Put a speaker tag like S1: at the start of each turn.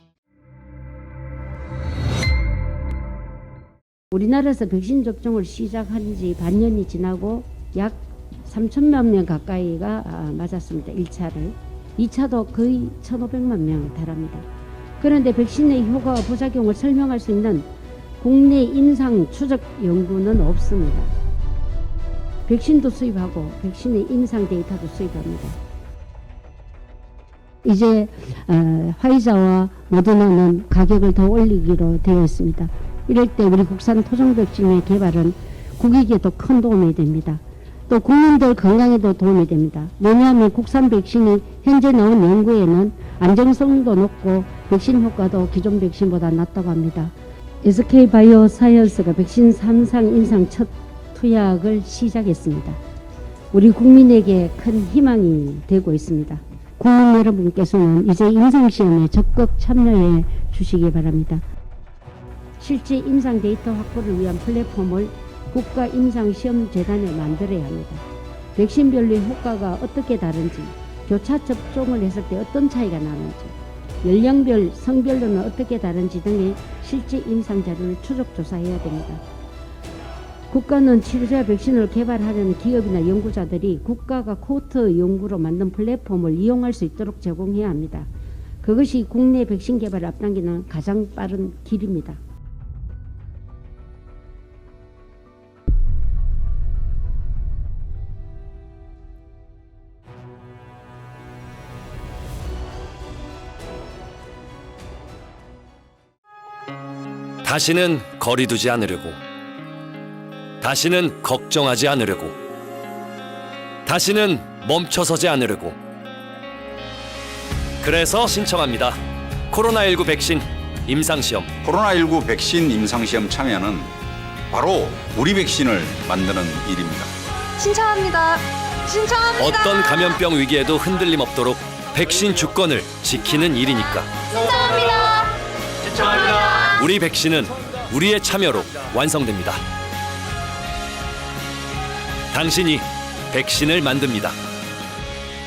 S1: 우리나라에서 백신 접종을 시작한 지 반년이 지나고 약 3천만 명 가까이가 아, 맞았습니다. 1차를. 2차도 거의 1,500만 명에 달합니다. 그런데 백신의 효과와 부작용을 설명할 수 있는 국내 임상 추적 연구는 없습니다. 백신도 수입하고 백신의 임상 데이터도 수입합니다. 이제 어, 화이자와 모더나는 가격을 더 올리기로 되어 있습니다. 이럴 때 우리 국산 토종 백신의 개발은 국익에도 큰 도움이 됩니다. 또 국민들 건강에도 도움이 됩니다. 왜냐하면 국산 백신이 현재 나온 연구에는 안정성도 높고 백신 효과도 기존 백신보다 낮다고 합니다. SK 바이오 사이언스가 백신 3상 임상 첫 투약을 시작했습니다. 우리 국민에게 큰 희망이 되고 있습니다. 국민 여러분께서는 이제 임상시험에 적극 참여해 주시기 바랍니다. 실제 임상 데이터 확보를 위한 플랫폼을 국가임상시험재단에 만들어야 합니다. 백신별로의 효과가 어떻게 다른지, 교차 접종을 했을 때 어떤 차이가 나는지, 연령별, 성별로는 어떻게 다른지 등의 실제 임상 자료를 추적 조사해야 됩니다. 국가는 치료제 백신을 개발하려는 기업이나 연구자들이 국가가 코트 연구로 만든 플랫폼을 이용할 수 있도록 제공해야 합니다. 그것이 국내 백신 개발을 앞당기는 가장 빠른 길입니다.
S2: 다시는 거리두지 않으려고 다시는 걱정하지 않으려고 다시는 멈춰서지 않으려고 그래서 신청합니다 코로나19 백신 임상시험
S3: 코로나19 백신 임상시험 참여는 바로 우리 백신을 만드는 일입니다.
S4: 신청합니다. 신청합니다.
S2: 어떤 감염병 위기에도 흔들림 없도록 백신 주권을 지키는 일이니까
S4: 신청합니다.
S2: 우리 백신은 우리의 참여로 완성됩니다 당신이 백신을 만듭니다